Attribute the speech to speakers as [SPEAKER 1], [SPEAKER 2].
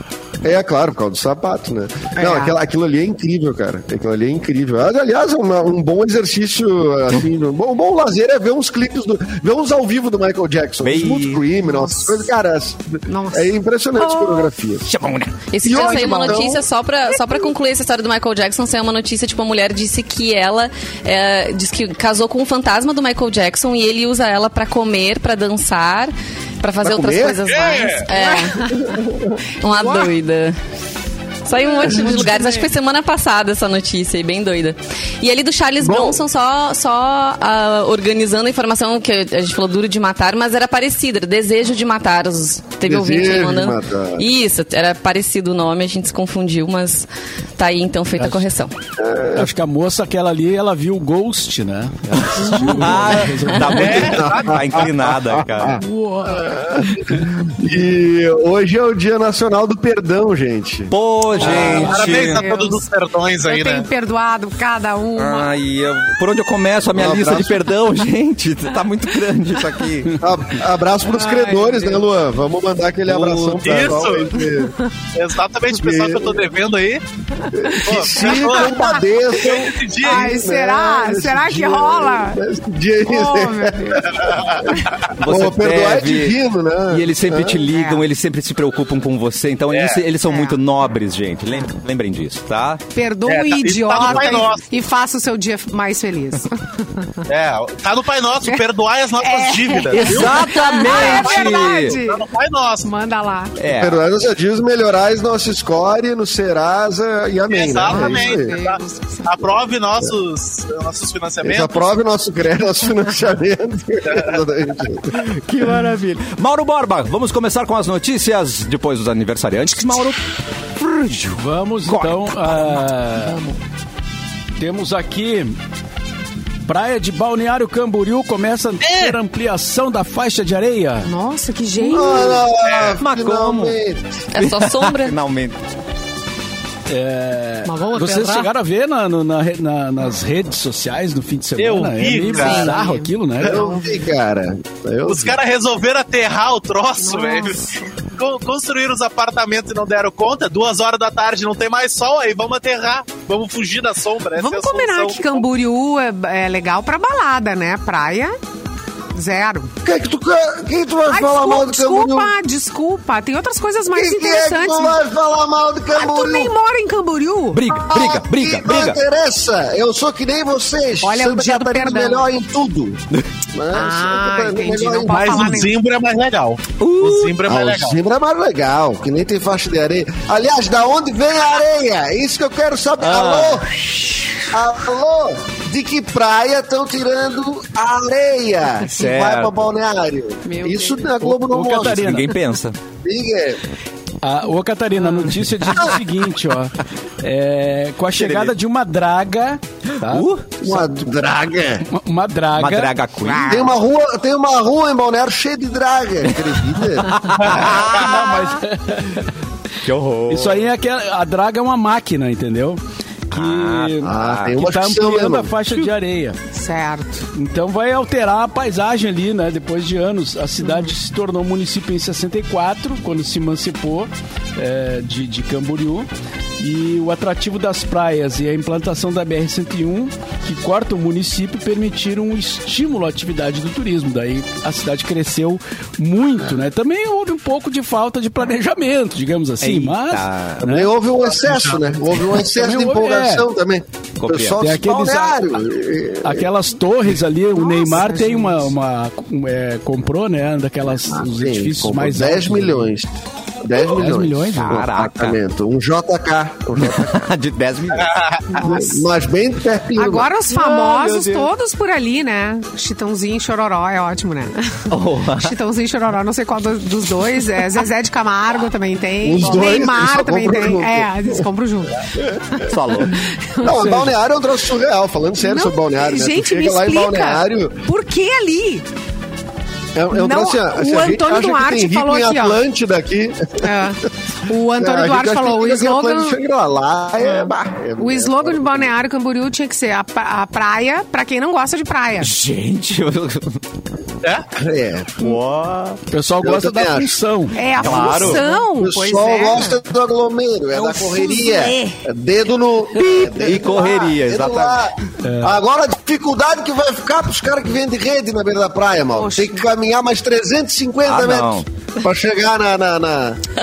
[SPEAKER 1] É, claro, por causa do sapato, né? Não,
[SPEAKER 2] É.
[SPEAKER 1] aquela, aquilo ali é incrível, cara. Aquilo ali é incrível. Ah, Aliás, uma- um bom exercício, assim, um bom, um bom lazer é ver uns clipes, do, ver uns ao vivo do Michael Jackson.
[SPEAKER 3] Bem-
[SPEAKER 1] Smooth Criminal, essas coisas. Cara, as-
[SPEAKER 2] Nossa.
[SPEAKER 1] é impressionante as coreografias.
[SPEAKER 4] Esse
[SPEAKER 1] E
[SPEAKER 4] dia
[SPEAKER 1] hoje,
[SPEAKER 4] saiu uma
[SPEAKER 1] então?
[SPEAKER 4] notícia, só pra, só pra concluir essa história do Michael Jackson, saiu uma notícia, tipo, a mulher disse que ela é, diz que casou com um fantasma do Michael Jackson e ele usa ela pra comer, pra dançar, pra fazer
[SPEAKER 1] Pra
[SPEAKER 4] outras
[SPEAKER 1] comer?
[SPEAKER 4] coisas mais. É. Uma doida. Saiu em um monte de lugares. Acho que foi semana passada essa notícia, aí, bem doida. E ali do Charles Bronson, só, só ah, organizando a informação que a gente falou duro de matar, mas era parecida, era desejo de matar. Os, teve
[SPEAKER 1] Desejo
[SPEAKER 4] ouvinte aí
[SPEAKER 1] de
[SPEAKER 4] mandando.
[SPEAKER 1] matar.
[SPEAKER 4] Isso, era parecido o nome, a gente se confundiu, mas tá aí então feita a
[SPEAKER 5] É.
[SPEAKER 4] correção.
[SPEAKER 5] Acho que a moça aquela ali, ela viu o Ghost, né? Ela assistiu.
[SPEAKER 3] Ah, tá muito tá inclinada, cara.
[SPEAKER 1] E hoje é o Dia Nacional do Perdão, gente.
[SPEAKER 3] Pô,
[SPEAKER 6] Parabéns a
[SPEAKER 3] gente.
[SPEAKER 2] Meu
[SPEAKER 6] todos
[SPEAKER 2] Deus.
[SPEAKER 6] os perdões
[SPEAKER 2] Eu
[SPEAKER 6] aí, né? Ah.
[SPEAKER 2] tenho perdoado cada uma.
[SPEAKER 3] Ai, eu- por onde eu começo a minha
[SPEAKER 1] Um
[SPEAKER 3] lista de
[SPEAKER 1] abraço.
[SPEAKER 3] perdão, gente? Tá muito grande isso aqui.
[SPEAKER 1] A- Abraço pros credores, né, Luan? Vamos mandar aquele abração pra
[SPEAKER 6] isso.
[SPEAKER 1] pessoal aí que-
[SPEAKER 6] É Exatamente, o pessoal que eu tô devendo aí. Pô,
[SPEAKER 1] se compadeçam.
[SPEAKER 6] esse dia aí,
[SPEAKER 2] Ai, será?
[SPEAKER 1] Né,
[SPEAKER 2] será
[SPEAKER 1] esse
[SPEAKER 2] que
[SPEAKER 1] dia-
[SPEAKER 2] rola?
[SPEAKER 1] esse dia aí,
[SPEAKER 2] Oh,
[SPEAKER 1] né?
[SPEAKER 2] meu Deus.
[SPEAKER 3] Você
[SPEAKER 1] Ô, perdoar é
[SPEAKER 3] deve,
[SPEAKER 1] divino, né?
[SPEAKER 3] E eles sempre te ligam,
[SPEAKER 2] É.
[SPEAKER 3] eles sempre se preocupam com você. Então, eles, eles são
[SPEAKER 2] É.
[SPEAKER 3] muito nobres, gente. Lem- Lembrem disso, tá?
[SPEAKER 2] Perdoa
[SPEAKER 6] É,
[SPEAKER 2] o
[SPEAKER 6] tá- isso tá no
[SPEAKER 2] idiota
[SPEAKER 6] Pai
[SPEAKER 2] e-
[SPEAKER 6] Nosso.
[SPEAKER 2] e, faça o seu dia mais feliz.
[SPEAKER 6] É, tá no Pai Nosso, perdoai as nossas dívidas. viu?
[SPEAKER 3] Exatamente!
[SPEAKER 2] é verdade.
[SPEAKER 6] Tá no Pai Nosso.
[SPEAKER 2] Manda lá.
[SPEAKER 3] É.
[SPEAKER 1] Perdoar nos adios, melhorar nosso score no Serasa e amém. né? É isso
[SPEAKER 6] Exatamente.
[SPEAKER 1] aí.
[SPEAKER 6] tá? Aprove nossos, nossos
[SPEAKER 1] Eles
[SPEAKER 6] financiamentos.
[SPEAKER 1] aprove nosso crédito, nosso financiamento.
[SPEAKER 2] É.
[SPEAKER 1] Exatamente.
[SPEAKER 3] Que maravilha. Mauro Borba, vamos começar com as notícias depois dos aniversariantes. Mauro.
[SPEAKER 5] Vamos então. ah, Temos aqui. Praia de Balneário Camboriú começa a ter ampliação da faixa de areia.
[SPEAKER 2] Nossa, que jeito.
[SPEAKER 3] Mas como?
[SPEAKER 4] É só sombra?
[SPEAKER 5] tipo
[SPEAKER 3] Finalmente.
[SPEAKER 5] É,
[SPEAKER 7] Mas vamos
[SPEAKER 5] vocês
[SPEAKER 7] aterrar?
[SPEAKER 5] chegaram a ver na- no- na re- na- nas redes sociais no fim de semana?
[SPEAKER 6] Eu
[SPEAKER 5] é
[SPEAKER 6] vi,
[SPEAKER 5] meio
[SPEAKER 6] cara.
[SPEAKER 5] bizarro aquilo, né?
[SPEAKER 1] Eu não vi, cara. Eu
[SPEAKER 6] Os
[SPEAKER 1] vi.
[SPEAKER 6] caras resolveram aterrar o troço,
[SPEAKER 2] Nossa.
[SPEAKER 6] velho. Con- Construíram os apartamentos e não deram conta. Duas horas da tarde, não tem mais sol, aí vamos aterrar. Vamos fugir da sombra. Essa é
[SPEAKER 2] Vamos
[SPEAKER 6] a
[SPEAKER 2] combinar
[SPEAKER 6] solução.
[SPEAKER 2] que Camboriú é, é legal pra balada, né? Praia, zero.
[SPEAKER 1] Quem que tu, quem tu vai
[SPEAKER 2] Ai,
[SPEAKER 1] falar mal
[SPEAKER 2] desculpa,
[SPEAKER 1] do
[SPEAKER 2] desculpa,
[SPEAKER 1] Camboriú?
[SPEAKER 2] desculpa. Tem outras coisas mais
[SPEAKER 1] Quem que é que
[SPEAKER 2] interessantes.
[SPEAKER 1] tu vai falar mal do
[SPEAKER 2] Ah, tu nem
[SPEAKER 1] Camboriú?
[SPEAKER 2] mora em Camboriú?
[SPEAKER 3] Briga, briga,
[SPEAKER 1] Ah,
[SPEAKER 3] briga,
[SPEAKER 1] que
[SPEAKER 3] briga.
[SPEAKER 1] Não interessa. Eu sou que nem vocês.
[SPEAKER 2] Olha,
[SPEAKER 1] Santa
[SPEAKER 2] o dia do
[SPEAKER 1] Catarina é
[SPEAKER 2] perdão.
[SPEAKER 1] melhor em tudo. Né?
[SPEAKER 2] Ah,
[SPEAKER 1] Santa Catarina é
[SPEAKER 2] entendi,
[SPEAKER 1] melhor
[SPEAKER 2] não
[SPEAKER 1] em
[SPEAKER 2] pode
[SPEAKER 6] Mas
[SPEAKER 2] falar Uh.
[SPEAKER 6] o
[SPEAKER 2] nem-
[SPEAKER 6] Zimbra é mais legal. o Zimbra é mais
[SPEAKER 1] Ah, o
[SPEAKER 6] legal.
[SPEAKER 1] Zimbra é mais legal, que nem tem faixa de areia. Aliás, da onde vem a areia? Isso que eu quero saber.
[SPEAKER 3] Ah.
[SPEAKER 1] Alô? Alô? De que praia estão tirando a areia que
[SPEAKER 3] Certo.
[SPEAKER 1] vai para balneário?
[SPEAKER 2] Meu
[SPEAKER 1] Isso na Globo não
[SPEAKER 5] Ô,
[SPEAKER 1] mostra.
[SPEAKER 5] Catarina.
[SPEAKER 3] Ninguém pensa.
[SPEAKER 1] Diga.
[SPEAKER 5] Ah, ô, Catarina, a notícia diz o seguinte, ó. É, com a chegada de uma draga, tá?
[SPEAKER 3] Uh,
[SPEAKER 1] Uma draga.
[SPEAKER 5] Uma- uma draga.
[SPEAKER 3] uma draga queen.
[SPEAKER 1] Tem uma rua, tem uma rua em Balneário cheia de draga, acredita?
[SPEAKER 5] Não, mas
[SPEAKER 3] Que horror.
[SPEAKER 5] Isso aí é que a draga é uma máquina, entendeu? Que,
[SPEAKER 1] ah, tem
[SPEAKER 5] que
[SPEAKER 1] uma
[SPEAKER 5] tá
[SPEAKER 1] que são
[SPEAKER 5] ampliando
[SPEAKER 1] mesmo.
[SPEAKER 5] a faixa de areia.
[SPEAKER 2] Certo.
[SPEAKER 5] Então vai alterar a paisagem ali, né? Depois de anos, a cidade se tornou município em 64, quando se emancipou é, de, de Camboriú. E o atrativo das praias e a implantação da BR-101, que corta o município, permitiram um estímulo à atividade do turismo. Daí a cidade cresceu muito, né? Também houve um pouco de falta de planejamento, digamos assim,
[SPEAKER 3] Eita.
[SPEAKER 5] mas... né?
[SPEAKER 1] Também houve um excesso, né? Houve um excesso de
[SPEAKER 5] Também houve- é.
[SPEAKER 1] empolgação também. O
[SPEAKER 3] Compreendo.
[SPEAKER 1] pessoal
[SPEAKER 5] Tem
[SPEAKER 1] de
[SPEAKER 5] aqueles-
[SPEAKER 1] balneário.
[SPEAKER 5] Aquelas torres ali, o
[SPEAKER 2] Nossa,
[SPEAKER 5] Neymar tem
[SPEAKER 2] gente.
[SPEAKER 5] uma. uma, é, comprou, né? Daquelas.
[SPEAKER 1] Ah,
[SPEAKER 5] os
[SPEAKER 1] sim,
[SPEAKER 5] edifícios
[SPEAKER 1] comprou
[SPEAKER 5] mais
[SPEAKER 1] 10
[SPEAKER 5] altos, né?
[SPEAKER 1] milhões. 10 milhões.
[SPEAKER 5] milhões? né?
[SPEAKER 1] Um
[SPEAKER 3] Caraca.
[SPEAKER 1] apartamento, Um JK. um JK.
[SPEAKER 3] De 10 milhões.
[SPEAKER 1] Mas bem pertinho. né?
[SPEAKER 2] Agora os famosos,
[SPEAKER 3] Deus.
[SPEAKER 2] todos por ali, né? Chitãozinho e Chororó, é ótimo, né? Chitãozinho e Chororó, não sei qual do- dos dois. É. Zezé de Camargo também tem.
[SPEAKER 1] Os dois, eles
[SPEAKER 2] Neymar
[SPEAKER 1] só
[SPEAKER 2] também
[SPEAKER 1] compram
[SPEAKER 2] tem.
[SPEAKER 1] junto.
[SPEAKER 2] É, eles compram junto.
[SPEAKER 3] Só louco.
[SPEAKER 1] Não, o balneário é um troço surreal, falando sério sobre balneário. né? Tu
[SPEAKER 2] gente, me
[SPEAKER 1] chega lá em
[SPEAKER 2] explica.
[SPEAKER 1] balneário,
[SPEAKER 2] Por que ali?
[SPEAKER 1] é, é um
[SPEAKER 2] Não,
[SPEAKER 1] troço assim, ó,
[SPEAKER 2] o
[SPEAKER 1] assim, a gente
[SPEAKER 2] Antônio
[SPEAKER 1] acha que
[SPEAKER 2] Duarte
[SPEAKER 1] tem rico
[SPEAKER 2] falou
[SPEAKER 1] em
[SPEAKER 2] aqui, ó.
[SPEAKER 1] Atlântida aqui.
[SPEAKER 2] É. O
[SPEAKER 1] É, a
[SPEAKER 2] Antônio
[SPEAKER 1] gente
[SPEAKER 2] Duarte
[SPEAKER 1] acha que
[SPEAKER 2] falou, o
[SPEAKER 1] tem rico em
[SPEAKER 2] slogan...
[SPEAKER 1] Atlântida, chega lá, é, bah, é-
[SPEAKER 2] O slogan de Balneário Camboriú tinha que ser a, pra- a praia pra quem não gosta de praia.
[SPEAKER 3] Gente, eu-
[SPEAKER 1] É,
[SPEAKER 3] Uó.
[SPEAKER 5] O pessoal
[SPEAKER 1] Eu
[SPEAKER 5] gosta
[SPEAKER 1] também
[SPEAKER 5] da
[SPEAKER 1] acho.
[SPEAKER 5] função.
[SPEAKER 2] É a
[SPEAKER 3] Claro.
[SPEAKER 2] função,
[SPEAKER 1] O
[SPEAKER 2] pois
[SPEAKER 1] pessoal
[SPEAKER 2] é. um
[SPEAKER 1] gosta do aglomero, é, da correria. É dedo no.
[SPEAKER 3] E correria, É.
[SPEAKER 1] exatamente. Agora a dificuldade que vai ficar pros caras que vendem rede na beira da praia, mal.
[SPEAKER 2] Poxa.
[SPEAKER 1] Tem que caminhar mais 350
[SPEAKER 3] Ah, não.
[SPEAKER 1] metros pra chegar na, na, na-